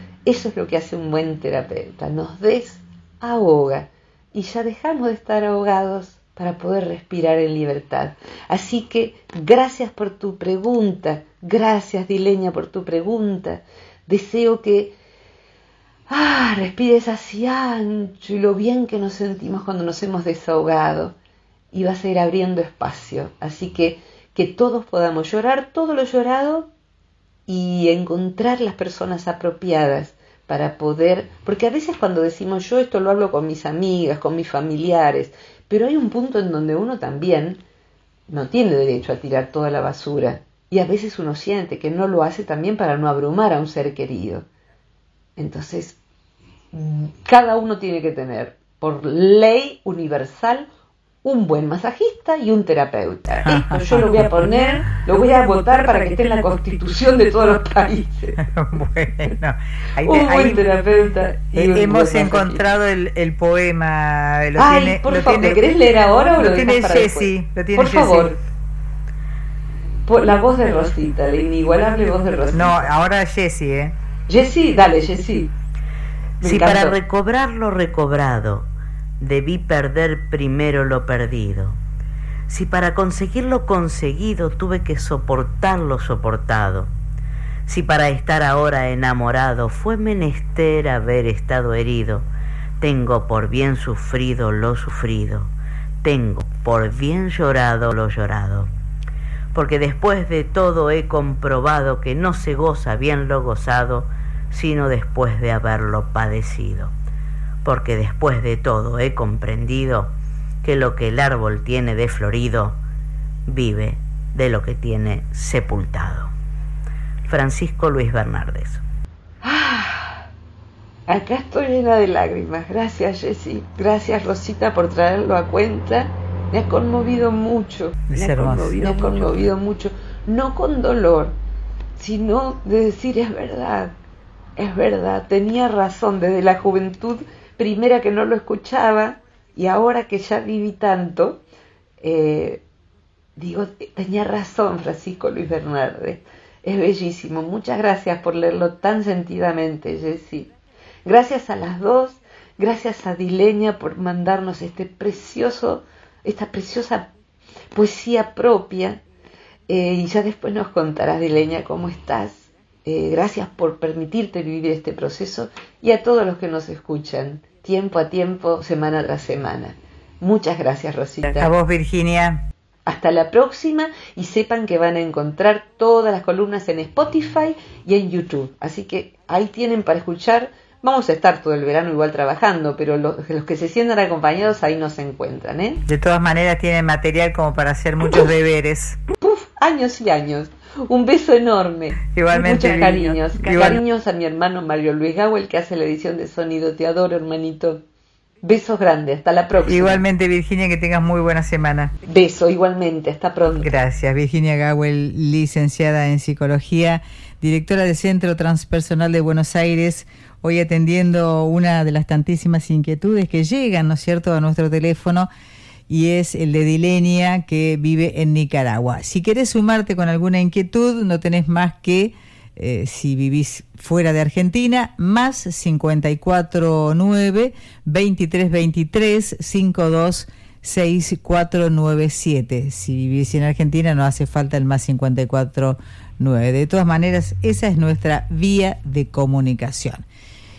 Eso es lo que hace un buen terapeuta, nos desahoga y ya dejamos de estar ahogados para poder respirar en libertad. Así que gracias por tu pregunta, gracias Dileña por tu pregunta. Deseo que ah, respires así ancho y lo bien que nos sentimos cuando nos hemos desahogado y vas a ir abriendo espacio. Así que que todos podamos llorar todo lo llorado y encontrar las personas apropiadas para poder, porque a veces cuando decimos yo esto lo hablo con mis amigas, con mis familiares, pero hay un punto en donde uno también no tiene derecho a tirar toda la basura y a veces uno siente que no lo hace también para no abrumar a un ser querido. Entonces, cada uno tiene que tener por ley universal un buen masajista y un terapeuta. Esto yo lo voy a poner, lo voy a votar para que esté en la constitución de todos los países. bueno, un buen terapeuta. Y eh, hemos encontrado el, el, poema. Lo Ay, tiene, por lo favor, tiene, querés leer ahora o lo, lo tiene Jessy? Lo tiene por favor. la voz de Rosita, la inigualable voz de Rosita. No, ahora Jessy, ¿eh? Jessy, dale, Jessy. Si para recobrar lo recobrado debí perder primero lo perdido. Si para conseguir lo conseguido tuve que soportar lo soportado. Si para estar ahora enamorado fue menester haber estado herido, tengo por bien sufrido lo sufrido, tengo por bien llorado lo llorado. Porque después de todo he comprobado que no se goza bien lo gozado, sino después de haberlo padecido porque después de todo he comprendido que lo que el árbol tiene de florido vive de lo que tiene sepultado. Francisco Luis Bernardes. Ah, acá estoy llena de lágrimas. Gracias, Jessy. Gracias, Rosita, por traerlo a cuenta. me ha conmovido mucho, me ha conmovido, me ha conmovido mucho, no con dolor, sino de decir es verdad, es verdad, tenía razón desde la juventud primera que no lo escuchaba y ahora que ya viví tanto, eh, digo, tenía razón Francisco Luis Bernardes, es bellísimo, muchas gracias por leerlo tan sentidamente, Jessy. Gracias a las dos, gracias a Dileña por mandarnos este precioso, esta preciosa poesía propia. Eh, y ya después nos contarás, Dileña, cómo estás. Eh, gracias por permitirte vivir este proceso y a todos los que nos escuchan, tiempo a tiempo, semana tras semana. Muchas gracias, Rosita. A vos, Virginia. Hasta la próxima y sepan que van a encontrar todas las columnas en Spotify y en YouTube. Así que ahí tienen para escuchar Vamos a estar todo el verano igual trabajando, pero los, que se sientan acompañados ahí no se encuentran, ¿eh? De todas maneras tienen material como para hacer muchos deberes. Puf, años y años. Un beso enorme. Igualmente. Muchos cariños. Cariños a mi hermano Mario Luis el que hace la edición de sonido. Te adoro, hermanito. Besos grandes. Hasta la próxima. Igualmente, Virginia, que tengas muy buena semana. Beso, igualmente. Hasta pronto. Gracias. Virginia Gawel, licenciada en psicología, directora del Centro Transpersonal de Buenos Aires hoy atendiendo una de las tantísimas inquietudes que llegan, ¿no es cierto?, a nuestro teléfono y es el de Dilenia que vive en Nicaragua. Si querés sumarte con alguna inquietud, no tenés más que, eh, si vivís fuera de Argentina, más 549 2323 52 6497. Si vivís en Argentina no hace falta el más 549. De todas maneras, esa es nuestra vía de comunicación.